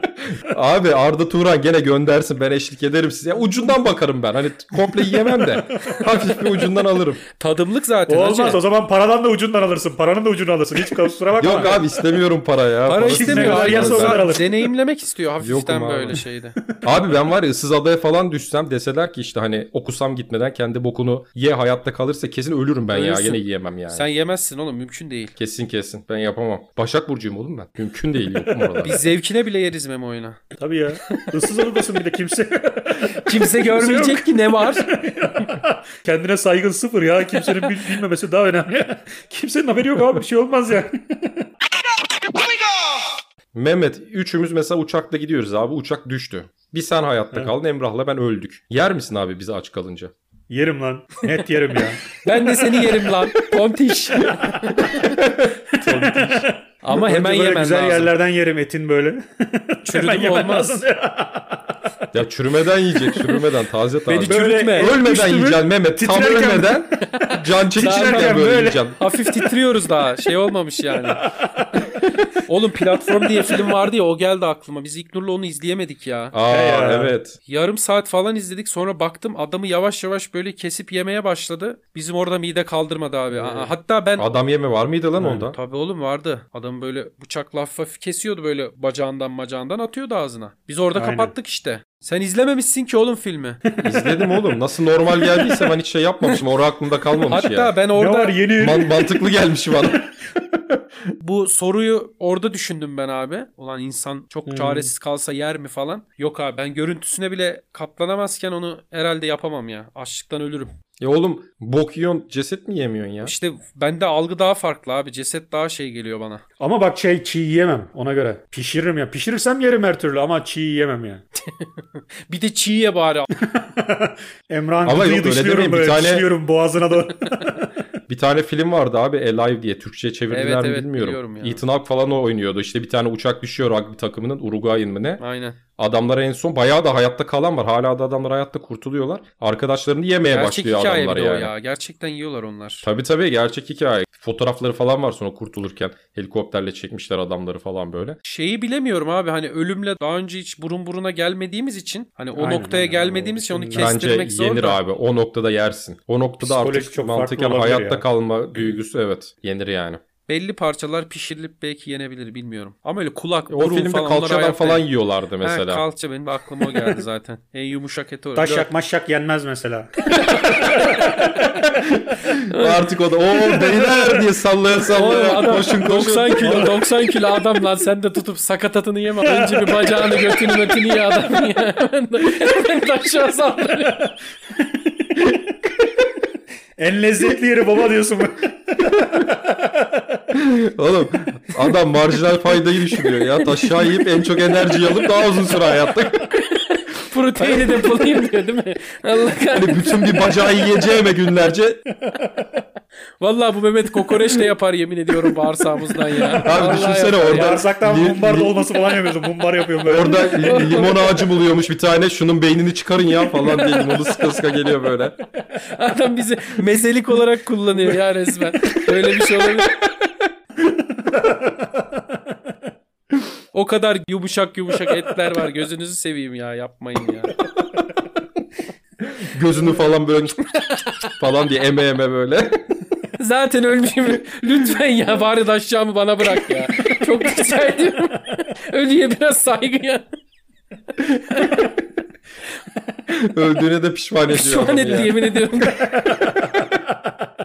Abi Arda Turan gene göndersin ben eşlik ederim size. Ucundan bakarım ben. Hani komple yiyemem de. Hafif bir ucundan alırım. Tadımlık zaten. O olmaz. hacı. Yok abi istemiyorum para ya. Para Parası- istemiyor. kadar abi. yasa o kadar alır. Deneyimlemek istiyor hafiften Yokum abi. böyle şeyde. Abi ben var ya ıssız adaya falan düşsem deseler ki işte hani okusam gitmeden kendi bokunu ye hayatta kalırsa kesin ölürüm ben Ölürsün. ya. Gene yiyemem yani. Sen yemezsin oğlum mümkün değil. Kesin kesin. Ben yapamam. Başak Burcu'yum oğlum ben. Mümkün değil. Yokum oralarda. Biz zevkine bile yeriz memo oyuna. Tabii ya. Issız adadasın bir de kimse. Kimse görmeyecek ki ne var. Kendine saygın sıfır ya. Kimsenin bil- bilmemesi daha önemli. Kimsenin haberi yok abi. Bir şey olmaz yani. Mehmet üçümüz mesela uçakta gidiyoruz abi uçak düştü. Bir sen hayatta Evet. kaldın Emrah'la ben öldük. Yer misin abi bizi aç kalınca? Yerim lan. Net yerim ya. Ben de seni yerim lan. Tontiş. Ama Önce hemen böyle yemen güzel lazım. yerlerden yerim etin böyle. Çürüdü mü yemen olmaz. lazım. Ya çürümeden yiyecek çürümeden taze taze. Beni Böyle çürütme. Ölmeden Üstümü yiyeceksin Mehmet. Tam titrerken- ölmeden can çekişirken Titrerken böyle böyle. yiyeceksin. Hafif titriyoruz daha. Şey olmamış yani. Oğlum platform diye film vardı ya o geldi aklıma. Biz İknur'la onu izleyemedik ya. Aa He ya. evet. Yarım saat falan izledik sonra baktım adamı yavaş yavaş böyle kesip yemeye başladı. Bizim orada mide kaldırmadı abi. Aa, Hatta ben Adam yeme var mıydı lan onda? Tabii oğlum vardı. Adam böyle bıçakla hafif kesiyordu böyle bacağından macağından atıyordu ağzına. Biz orada Aynen. kapattık işte. Sen izlememişsin ki oğlum filmi. İzledim oğlum. Nasıl normal geldiyse ben hiç şey yapmamışım. Orada aklımda kalmamış Hatta ya. ben Ne orada var yeni Man- mantıklı gelmiş bana. bu soruyu orada düşündüm ben abi. Ulan insan çok çaresiz kalsa yer mi falan. Yok abi ben görüntüsüne bile katlanamazken onu herhalde yapamam ya. Açlıktan ölürüm. Ya oğlum bok yiyorsun ceset mi yemiyorsun ya? İşte bende algı daha farklı abi. Ceset daha şey geliyor bana. Ama bak şey çiğ yiyemem ona göre. Pişiririm ya. Pişirirsem yerim her türlü ama çiğ yiyemem ya. Bir de çiğ ye bari. Emrah'ın Ama kıtıyı yok, öyle demeyin. dışlıyorum Bir böyle. tane- Dışlıyorum boğazına doğru. Bir tane film vardı abi Alive diye Türkçe'ye çevirdiler Evet, mi evet, biliyorum bilmiyorum. ya. Ethan Hawke falan o oynuyordu. İşte bir tane uçak düşüyor rugby takımının Uruguay'ın mı ne? Aynen. Adamlara en son bayağı da hayatta kalan var. Hala da adamlar hayatta kurtuluyorlar. Arkadaşlarını yemeye Gerçek başlıyor hikaye bir adamlar de o yani. ya. Gerçekten yiyorlar onlar. Tabii tabii gerçek hikaye. Fotoğrafları falan var sonra kurtulurken. Helikopterle çekmişler adamları falan böyle. Şeyi bilemiyorum abi hani ölümle daha önce hiç burun buruna gelmediğimiz için hani o Aynen, noktaya aynen. gelmediğimiz için O onu şimdi Bence kestirmek zor yenir da. abi. O noktada yersin. O noktada Psikoloji artık çok farklı mantıken olabilir hayatta ya. kalma duygusu evet yenir yani. Belli parçalar pişirilip belki yenebilir bilmiyorum. Ama öyle kulak, E, O burun filmde falan onlar kalçadan hayatta- falan yiyorlardı mesela. Ha, kalça benim de aklıma o geldi zaten. en yumuşak eti o. Taşak maşak yenmez mesela. Artık o da o beyler diye sallaya Oğlum sallaya adam koşun koşun. 90 kilo 90 kilo adam lan sen de tutup sakatatını yeme. Önce bir bacağını götünü götünü ye adam ya. Hemen de, hemen de aşağı sallıyor. En lezzetli yeri baba diyorsun. Oğlum adam marjinal faydayı düşünüyor ya. Taşağı yiyip en çok enerji alıp daha uzun süre hayatta. Proteini de bulayım diyor değil mi? Allah kahretsin. Hani bütün bir bacağı yiyeceğime günlerce. Vallahi bu Mehmet kokoreç de yapar yemin ediyorum bağırsağımızdan ya. Abi düşünsene yapar orada. Bağırsaktan Li- mumbar li- dolması falan yapıyorsun. Mumbar yapıyorum böyle. Orada li- limon ağacı buluyormuş bir tane. Şunun beynini çıkarın ya falan diye limonu sıka sıka geliyor böyle. Adam bizi mezelik olarak kullanıyor ya resmen. Öyle bir şey olabilir. O kadar yumuşak yumuşak etler var. Gözünüzü seveyim ya yapmayın ya. Gözünü falan böyle falan diye eme eme böyle. Zaten ölmüşüm. Lütfen ya bari de aşağımı bana bırak ya. Çok rica ediyorum. Ölüye biraz saygı ya. Öldüğüne de pişman ediyor. Pişman adamı etti ya. yemin ediyorum.